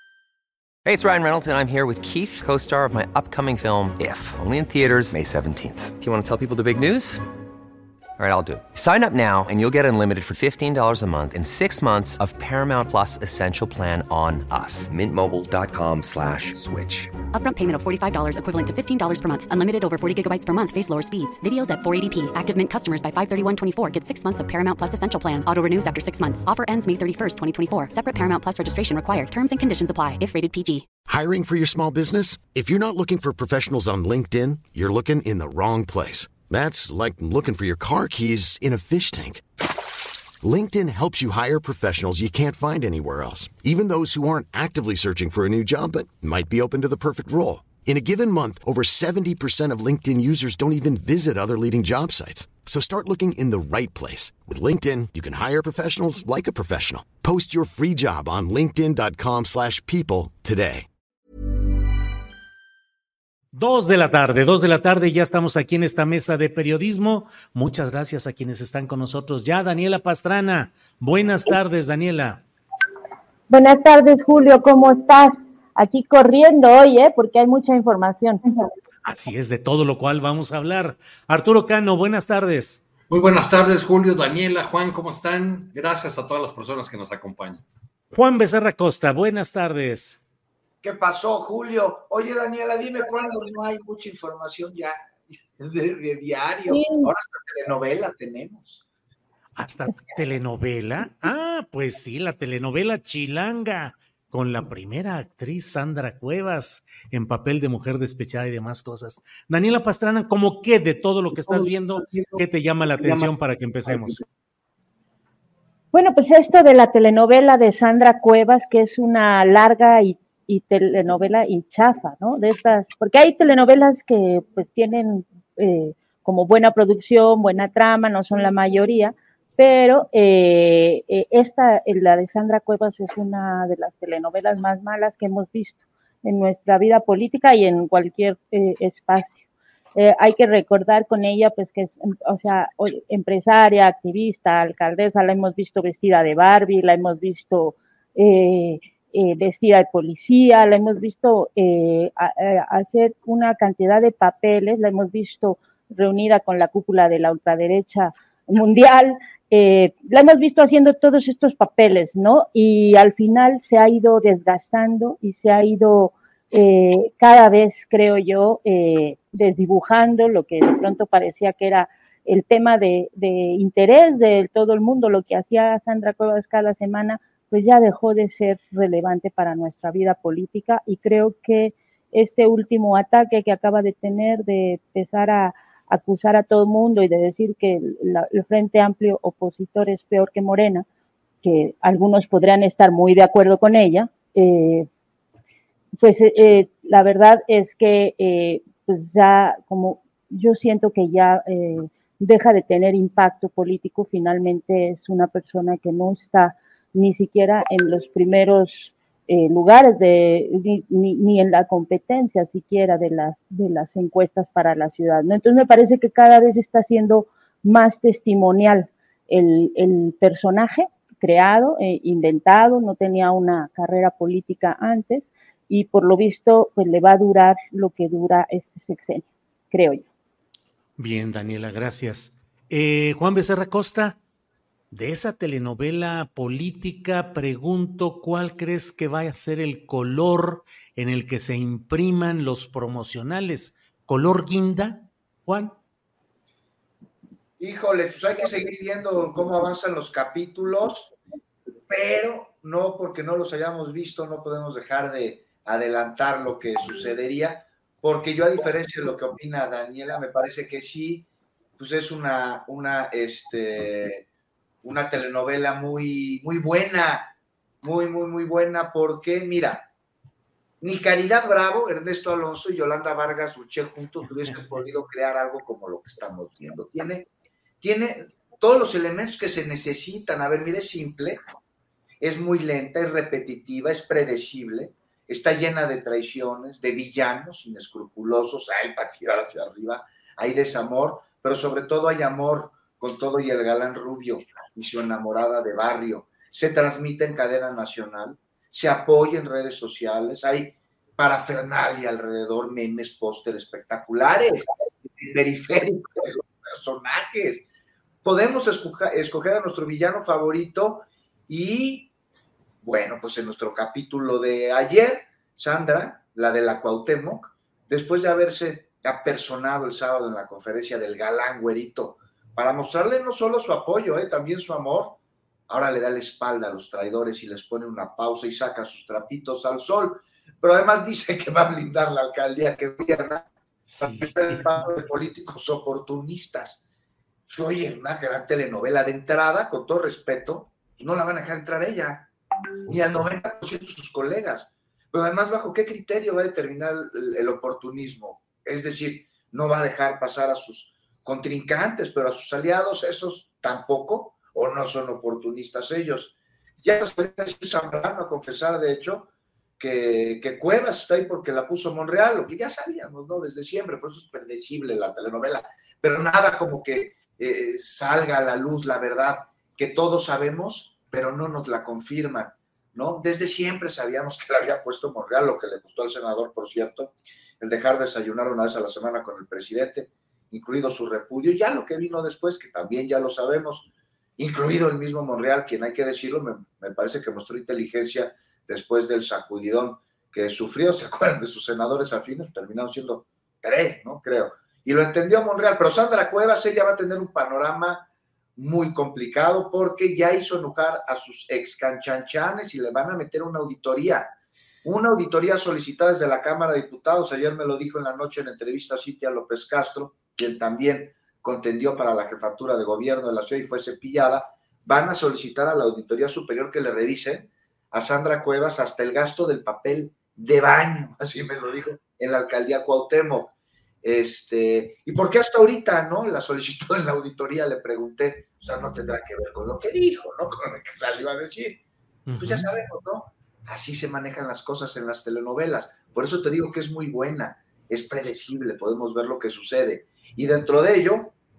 Hey, it's Ryan Reynolds and I'm here with Keith, co-star of my upcoming film If, only in theaters May 17th. Do you want to tell people the big news? All right, I'll do it. Sign up now and you'll get unlimited for $15 a month in six months of Paramount Plus Essential Plan on us. Mintmobile.com slash switch. Upfront payment of $45 equivalent to $15 per month. Unlimited over 40 gigabytes per month. Face lower speeds. Videos at 480p. Active Mint customers by 531.24 get six months of Paramount Plus Essential Plan. Auto renews after six months. Offer ends May 31st, 2024. Separate Paramount Plus registration required. Terms and conditions apply if rated PG. Hiring for your small business? If you're not looking for professionals on LinkedIn, you're looking in the wrong place. That's like looking for your car keys in a fish tank. LinkedIn helps you hire professionals you can't find anywhere else, even those who aren't actively searching for a new job but might be open to the perfect role. In a given month, over 70% of LinkedIn users don't even visit other leading job sites. So start looking in the right place. With LinkedIn, you can hire professionals like a professional. Post your free job on linkedin.com slash people today. Dos de la tarde, dos de la tarde, ya estamos aquí en esta mesa de periodismo. Muchas gracias a quienes están con nosotros ya. Daniela Pastrana, buenas tardes, Daniela. Buenas tardes, Julio, ¿cómo estás? Aquí corriendo hoy, ¿eh? Porque hay mucha información. Así es, de todo lo cual vamos a hablar. Arturo Cano, buenas tardes. Muy buenas tardes, Julio, Daniela, Juan, ¿cómo están? Gracias a todas las personas que nos acompañan. Juan Becerra Costa, buenas tardes. ¿Qué pasó, Julio? Oye, Daniela, dime cuándo no hay mucha información ya de, de diario. Sí. Ahora hasta telenovela tenemos. ¿Hasta telenovela? Ah, pues sí, la telenovela Chilanga, con la primera actriz Sandra Cuevas en papel de mujer despechada y demás cosas. Daniela Pastrana, ¿cómo qué de todo lo que estás viendo, qué te llama la atención para que empecemos? Bueno, pues esto de la telenovela de Sandra Cuevas, que es una larga y, y telenovela y chafa, ¿no? De estas, porque hay telenovelas que pues tienen eh, como buena producción, buena trama, no son la mayoría, pero eh, eh, esta, la de Sandra Cuevas, es una de las telenovelas más malas que hemos visto en nuestra vida política y en cualquier espacio. Hay que recordar con ella, pues que es, o sea, empresaria, activista, alcaldesa, la hemos visto vestida de Barbie, la hemos visto eh, vestida de policía, la hemos visto eh, a- hacer una cantidad de papeles, la hemos visto reunida con la cúpula de la ultraderecha mundial, eh, la hemos visto haciendo todos estos papeles, ¿no? Y al final se ha ido desgastando y se ha ido eh, cada vez, creo yo, eh, desdibujando lo que de pronto parecía que era el tema de, de interés de todo el mundo, lo que hacía Sandra Cuevas cada semana, pues ya dejó de ser relevante para nuestra vida política y creo que este último ataque que acaba de tener de empezar a acusar a todo el mundo y de decir que la- el Frente Amplio opositor es peor que Morena, que algunos podrían estar muy de acuerdo con ella, eh, pues eh, eh, la verdad es que eh, pues ya como yo siento que ya eh, deja de tener impacto político, finalmente es una persona que no está ni siquiera en los primeros eh, lugares de ni, ni, ni en la competencia siquiera de las de las encuestas para la ciudad, ¿no? Entonces me parece que cada vez está siendo más testimonial el, el personaje creado, eh, inventado, no tenía una carrera política antes y por lo visto pues le va a durar lo que dura este sexenio, creo yo. Bien, Daniela, gracias. Eh, Juan Becerra Costa, de esa telenovela política, pregunto cuál crees que va a ser el color en el que se impriman los promocionales. ¿Color guinda, Juan? Híjole, pues hay que seguir viendo cómo avanzan los capítulos, pero no porque no los hayamos visto, no podemos dejar de adelantar lo que sucedería, porque yo a diferencia de lo que opina Daniela, me parece que sí, pues es una, una, este, una telenovela muy, muy buena, muy, muy, muy buena, porque mira, ni Caridad Bravo, Ernesto Alonso y Yolanda Vargas Luché juntos hubiesen podido crear algo como lo que estamos viendo. Tiene, tiene todos los elementos que se necesitan. A ver, mire, es simple, es muy lenta, es repetitiva, es predecible. está llena de traiciones, de villanos inescrupulosos, hay para tirar hacia arriba, hay desamor, pero sobre todo hay amor con todo y el galán rubio y su enamorada de barrio. Se transmite en cadena nacional, se apoya en redes sociales, hay parafernalia alrededor, memes, póster espectaculares, periféricos de los personajes. Podemos escoger a nuestro villano favorito y, bueno, pues en nuestro capítulo de ayer, Sandra, la de la Cuauhtémoc, después de haberse apersonado el sábado en la conferencia del galán güerito, para mostrarle no solo su apoyo, eh, también su amor, ahora le da la espalda a los traidores y les pone una pausa y saca sus trapitos al sol, pero además dice que va a blindar la alcaldía que gobierna sí. el de políticos oportunistas. Oye, una gran telenovela de entrada, con todo respeto, no la van a dejar entrar ella, ni al 90% de sus colegas. Pero además, ¿bajo qué criterio va a determinar el, el oportunismo? Es decir, no va a dejar pasar a sus contrincantes, pero a sus aliados, esos tampoco, o no son oportunistas ellos. Ya salió Zambrano a confesar, de hecho, que, Cuevas está ahí porque la puso Monreal, lo que ya sabíamos, ¿no? Desde siempre, por eso es predecible la telenovela, pero nada como que eh, salga a la luz la verdad que todos sabemos, pero no nos la confirman, ¿no? Desde siempre sabíamos que la había puesto Monreal, lo que le gustó al senador, por cierto, el dejar desayunar una vez a la semana con el presidente, incluido su repudio, ya lo que vino después, que también ya lo sabemos, incluido el mismo Monreal, quien hay que decirlo, me, parece que mostró inteligencia después del sacudidón que sufrió, ¿se acuerdan de sus senadores afines? Terminaron siendo tres, ¿no? Creo. Y lo entendió Monreal, pero Sandra Cuevas, ella va a tener un panorama muy complicado porque ya hizo enojar a sus ex canchanchanes y le van a meter una auditoría. Una auditoría solicitada desde la Cámara de Diputados. Ayer me lo dijo en la noche en entrevista a Cintia López Castro, quien también contendió para la jefatura de gobierno de la ciudad y fue cepillada. Van a solicitar a la Auditoría Superior que le revise a Sandra Cuevas hasta el gasto del papel de baño, así me lo dijo, en la alcaldía Cuauhtémoc. Este, ¿y por qué hasta ahorita, no? La solicitud en la auditoría le pregunté, o sea, no tendrá que ver con lo que dijo, ¿no? Con lo que salió a decir. Pues ya sabemos, ¿no? Así se manejan las cosas en las telenovelas. Por eso te digo que es muy buena, es predecible, podemos ver lo que sucede. Y dentro de ello,